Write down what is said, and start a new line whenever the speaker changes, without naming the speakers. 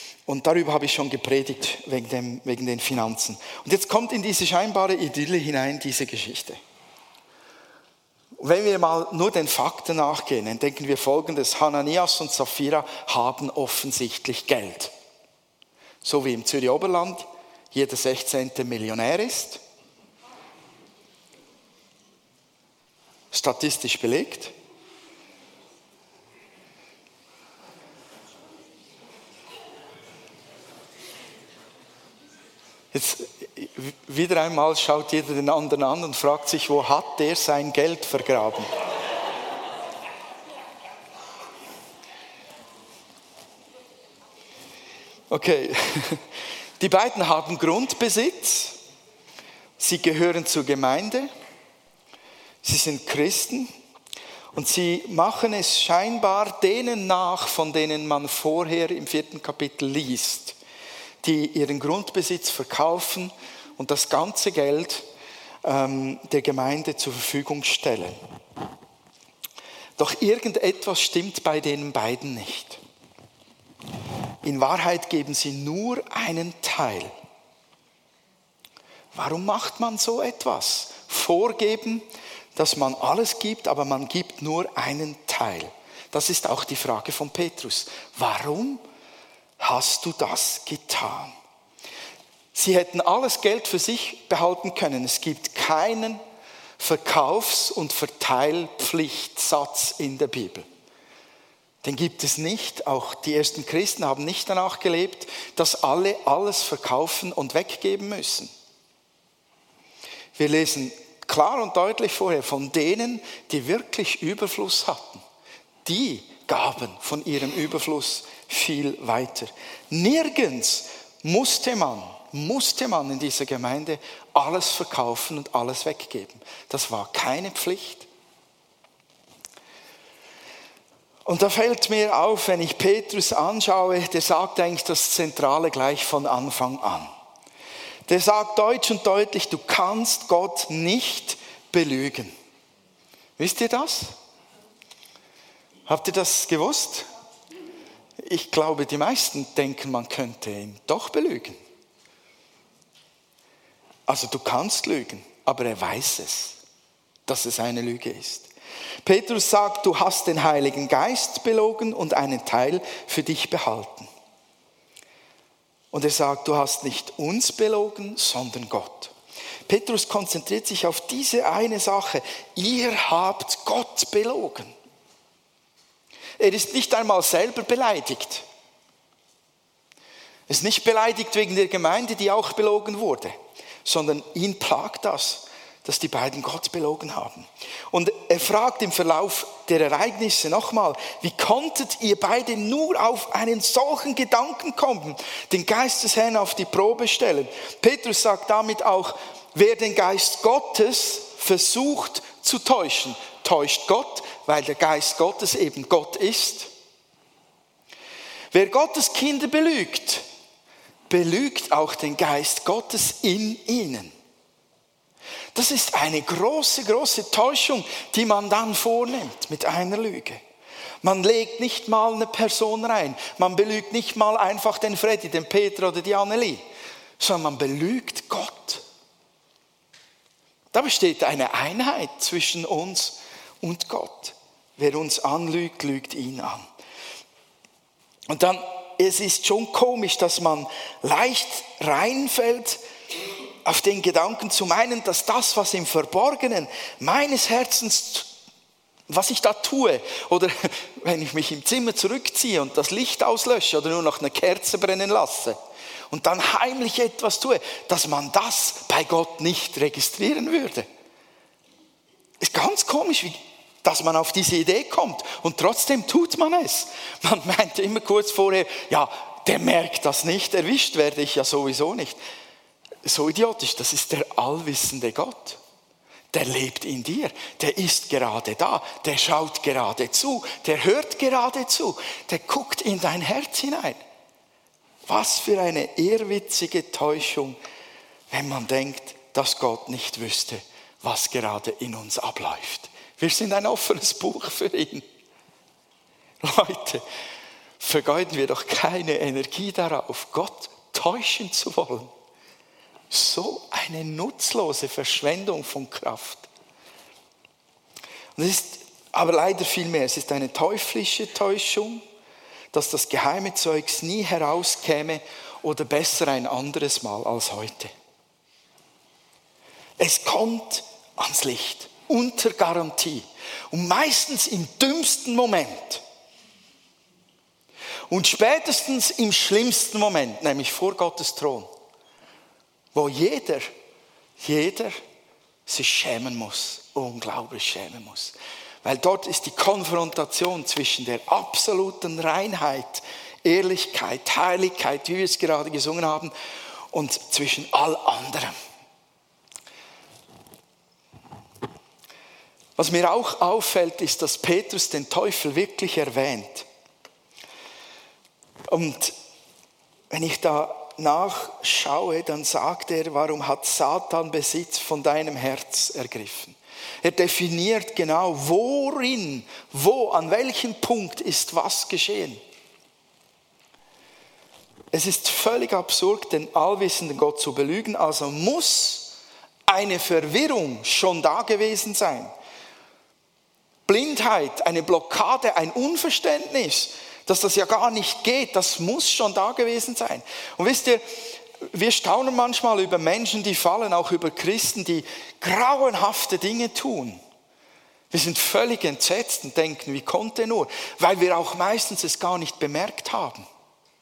Und darüber habe ich schon gepredigt wegen, dem, wegen den Finanzen. Und jetzt kommt in diese scheinbare Idylle hinein diese Geschichte. Wenn wir mal nur den Fakten nachgehen, dann denken wir folgendes. Hananias und Sapphira haben offensichtlich Geld so wie im Zürich Oberland jeder 16. Millionär ist. Statistisch belegt. Jetzt wieder einmal schaut jeder den anderen an und fragt sich, wo hat der sein Geld vergraben? Okay, die beiden haben Grundbesitz, sie gehören zur Gemeinde, sie sind Christen. Und sie machen es scheinbar denen nach, von denen man vorher im vierten Kapitel liest, die ihren Grundbesitz verkaufen und das ganze Geld ähm, der Gemeinde zur Verfügung stellen. Doch irgendetwas stimmt bei den beiden nicht. In Wahrheit geben sie nur einen Teil. Warum macht man so etwas? Vorgeben, dass man alles gibt, aber man gibt nur einen Teil. Das ist auch die Frage von Petrus. Warum hast du das getan? Sie hätten alles Geld für sich behalten können. Es gibt keinen Verkaufs- und Verteilpflichtsatz in der Bibel. Den gibt es nicht. Auch die ersten Christen haben nicht danach gelebt, dass alle alles verkaufen und weggeben müssen. Wir lesen klar und deutlich vorher von denen, die wirklich Überfluss hatten. Die gaben von ihrem Überfluss viel weiter. Nirgends musste man, musste man in dieser Gemeinde alles verkaufen und alles weggeben. Das war keine Pflicht. Und da fällt mir auf, wenn ich Petrus anschaue, der sagt eigentlich das Zentrale gleich von Anfang an. Der sagt deutsch und deutlich, du kannst Gott nicht belügen. Wisst ihr das? Habt ihr das gewusst? Ich glaube, die meisten denken, man könnte ihn doch belügen. Also du kannst lügen, aber er weiß es, dass es eine Lüge ist. Petrus sagt, du hast den Heiligen Geist belogen und einen Teil für dich behalten. Und er sagt, du hast nicht uns belogen, sondern Gott. Petrus konzentriert sich auf diese eine Sache. Ihr habt Gott belogen. Er ist nicht einmal selber beleidigt. Er ist nicht beleidigt wegen der Gemeinde, die auch belogen wurde, sondern ihn plagt das dass die beiden Gott belogen haben. Und er fragt im Verlauf der Ereignisse nochmal, wie konntet ihr beide nur auf einen solchen Gedanken kommen, den Geist des Herrn auf die Probe stellen? Petrus sagt damit auch, wer den Geist Gottes versucht zu täuschen, täuscht Gott, weil der Geist Gottes eben Gott ist. Wer Gottes Kinder belügt, belügt auch den Geist Gottes in ihnen. Das ist eine große, große Täuschung, die man dann vornimmt mit einer Lüge. Man legt nicht mal eine Person rein. Man belügt nicht mal einfach den Freddy, den Peter oder die Annelie, sondern man belügt Gott. Da besteht eine Einheit zwischen uns und Gott. Wer uns anlügt, lügt ihn an. Und dann es ist schon komisch, dass man leicht reinfällt auf den Gedanken zu meinen, dass das, was im Verborgenen meines Herzens, was ich da tue, oder wenn ich mich im Zimmer zurückziehe und das Licht auslösche oder nur noch eine Kerze brennen lasse und dann heimlich etwas tue, dass man das bei Gott nicht registrieren würde. Ist ganz komisch, wie, dass man auf diese Idee kommt. Und trotzdem tut man es. Man meinte immer kurz vorher, ja, der merkt das nicht, erwischt werde ich ja sowieso nicht. So idiotisch, das ist der allwissende Gott. Der lebt in dir, der ist gerade da, der schaut gerade zu, der hört gerade zu, der guckt in dein Herz hinein. Was für eine ehrwitzige Täuschung, wenn man denkt, dass Gott nicht wüsste, was gerade in uns abläuft. Wir sind ein offenes Buch für ihn. Leute, vergeuden wir doch keine Energie darauf, Gott täuschen zu wollen. So eine nutzlose Verschwendung von Kraft. Und es ist aber leider viel mehr. Es ist eine teuflische Täuschung, dass das geheime Zeugs nie herauskäme oder besser ein anderes Mal als heute. Es kommt ans Licht unter Garantie. Und meistens im dümmsten Moment. Und spätestens im schlimmsten Moment, nämlich vor Gottes Thron, wo jeder, jeder sich schämen muss, unglaublich schämen muss. Weil dort ist die Konfrontation zwischen der absoluten Reinheit, Ehrlichkeit, Heiligkeit, wie wir es gerade gesungen haben, und zwischen all anderem. Was mir auch auffällt, ist, dass Petrus den Teufel wirklich erwähnt. Und wenn ich da nachschaue, dann sagt er, warum hat Satan Besitz von deinem Herz ergriffen? Er definiert genau, worin, wo, an welchem Punkt ist was geschehen. Es ist völlig absurd, den allwissenden Gott zu belügen, also muss eine Verwirrung schon da gewesen sein. Blindheit, eine Blockade, ein Unverständnis, dass das ja gar nicht geht, das muss schon da gewesen sein. Und wisst ihr, wir staunen manchmal über Menschen, die fallen, auch über Christen, die grauenhafte Dinge tun. Wir sind völlig entsetzt und denken, wie konnte nur? Weil wir auch meistens es gar nicht bemerkt haben.